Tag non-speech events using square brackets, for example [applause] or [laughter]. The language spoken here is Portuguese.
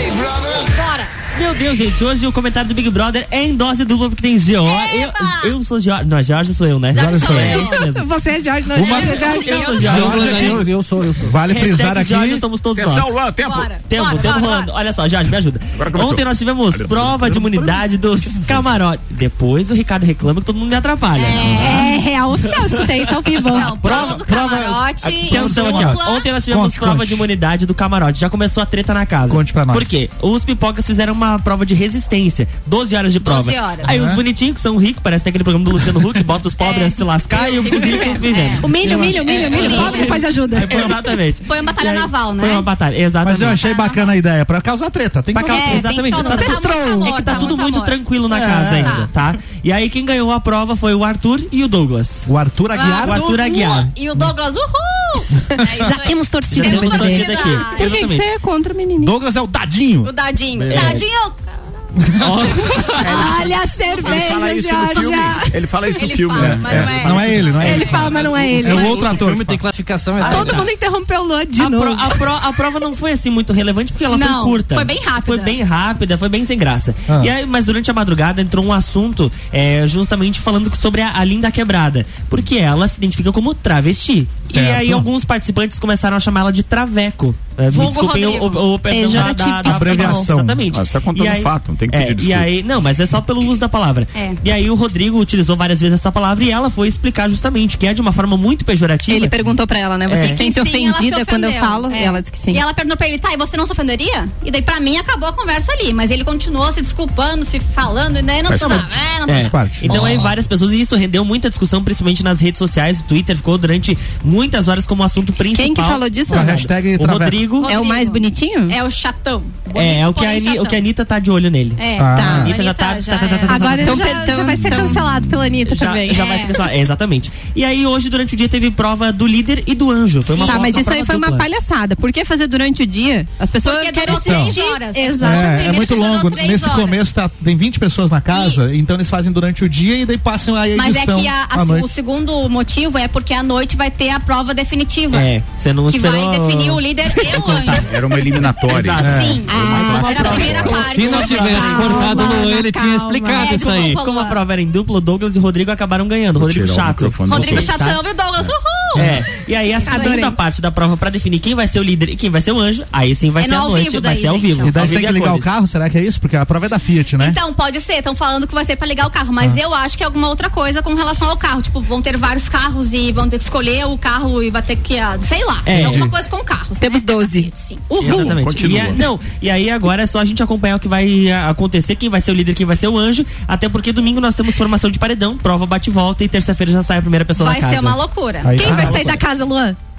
Bora. Meu Deus, gente, hoje o comentário do Big Brother é em dose dupla porque tem George. Eu, eu sou George. Não, George sou eu, né? Jorge sou É eu. isso mesmo. Você é Jorge, não Uma- é Jorge. Eu sou Eu, George. eu, eu sou, eu sou. Vale Hashtag frisar aqui. Jorge somos todos Atenção, nós. Luan, tempo. Bora. Tempo, Bora, tempo bora, rolando. Olha só, Jorge, me ajuda. Ontem nós tivemos prova de imunidade dos camarotes. Depois o Ricardo reclama que todo mundo me atrapalha. É real oficial, escutei isso ao vivo. Não, prova do prova- camarote. Atenção aqui, ó. Ontem nós tivemos Conte, prova conte. de imunidade do camarote. Já começou a treta na casa. Conte pra nós. Por quê? Os pipocas fizeram uma prova de resistência. 12 horas de prova. 12 horas. Aí os Uhum. bonitinhos, que são ricos, parece que aquele programa do Luciano Huck, bota os [laughs] pobres É. a se lascar e os [laughs] ricos vivendo. O milho, milho, milho, milho, É. pobre depois ajuda. Exatamente. Foi uma batalha naval, né? Foi uma batalha, exatamente. Mas eu achei bacana a ideia, pra causar treta. Tem que causar cá, É, tem exatamente. que Tá causar- tudo- tá muito amor, é que tá, tá tudo muito amor. tranquilo na É. casa ainda, tá? E aí quem ganhou a prova foi o Arthur e o Douglas. O Arthur Aguiar. O Arthur Aguiar. E o Douglas, uhul! É isso Já temos torcida Já temos torcida aqui. Por que, que Exatamente. você é contra o menininho? Douglas é o Dadinho. O Dadinho. É. Dadinho! Olha a cerveja. filme. Ele fala isso no Ele filme, fala, né? mas não é. Não é ele, não é ele. Ele fala, mas não é ele. É o outro ator. O filme tem classificação Todo errada. mundo interrompeu o Luan de A, novo. pro- a pro- a prova não foi assim muito relevante porque ela Não, foi curta. foi bem rápida. Foi bem rápida, foi bem sem graça. Ah. E aí, mas durante a madrugada entrou um assunto é, justamente falando sobre a, a Linda Quebrada. Porque ela se identifica como travesti. E Certo. aí alguns participantes começaram a chamar ela de traveco. É, me desculpem o, Rodrigo. o, o perdão da, da, da Pejorativo. Abreviação. Exatamente. Ah, você tá contando E aí- fato, não tem que é, pedir E desculpa. aí, não, mas é só pelo uso da palavra. É. E aí o Rodrigo utilizou várias vezes essa palavra e ela foi explicar justamente que é de uma forma muito pejorativa. Ele perguntou pra ela, né? Você É. se sente Sim, ela se ofendida quando eu falo? É. E ela disse que sim. E ela perguntou pra ele, tá, e você não se ofenderia? E daí pra mim acabou a conversa ali, mas ele continuou se desculpando, se falando, e daí não precisava. É, não É. Então aí várias pessoas, e isso rendeu muita discussão, principalmente nas redes sociais, o Twitter ficou durante muitas horas como assunto principal. Quem que falou disso? A hashtag O Traveco. Rodrigo. É o mais bonitinho? É o chatão. É, é o que, a Ani- o que a Anitta tá de olho nele. É, Ah. tá. A Anitta já tá. Anitta tá, tá, tá, tá, tá, Agora tá, ele Então, já, então, já vai ser então- cancelado pela Anitta já, também. já vai ser cancelado. É, exatamente. E aí hoje, durante o dia, teve prova do líder e do anjo. Foi uma Tá, mas isso aí foi uma palhaçada. Por que fazer durante o dia? As pessoas Porque querem assistir. horas. Exatamente. É, é muito longo. Nesse horas. começo tá, tem 20 pessoas na casa, então eles fazem durante o dia e daí passam a edição Mas é que a- a- à noite. o segundo motivo é porque à noite vai ter a prova definitiva. É, você não Que vai definir o líder e o anjo. Era uma eliminatória. Exato. É. Sim, era a primeira parte. Se não tivesse Calma, cortado o Luan, ele tinha calma. explicado É, isso aí. Como a prova era em duplo, o Douglas e Rodrigo acabaram ganhando. Vou Rodrigo chato. Rodrigo Tá? Chatão e o Douglas, uhul! É, e aí a Adorei. segunda parte da prova pra definir quem vai ser o líder e quem vai ser o anjo, aí sim vai É ser no à noite, vivo vai daí, ser ao gente, vivo. E daí você tem que ligar o carro? Será que é isso? Porque a prova é da Fiat, né? Então, pode ser, estão falando que vai ser pra ligar o carro, mas eu acho que é alguma outra coisa com relação ao carro. Tipo, vão ter vários carros e vão ter que escolher o carro e vai ter que, ah, sei lá, É. alguma coisa com carros. Temos né? 12. Sim. Exatamente. Continua. E, a- não, e aí agora é só a gente acompanhar o que vai ah, acontecer, quem vai ser o líder, quem vai ser o anjo. Até porque domingo nós temos formação de paredão, prova bate-volta e terça-feira já sai a primeira pessoa Vai da casa. ser uma loucura. Aí- Quem Ah, vai sair da casa, Luan?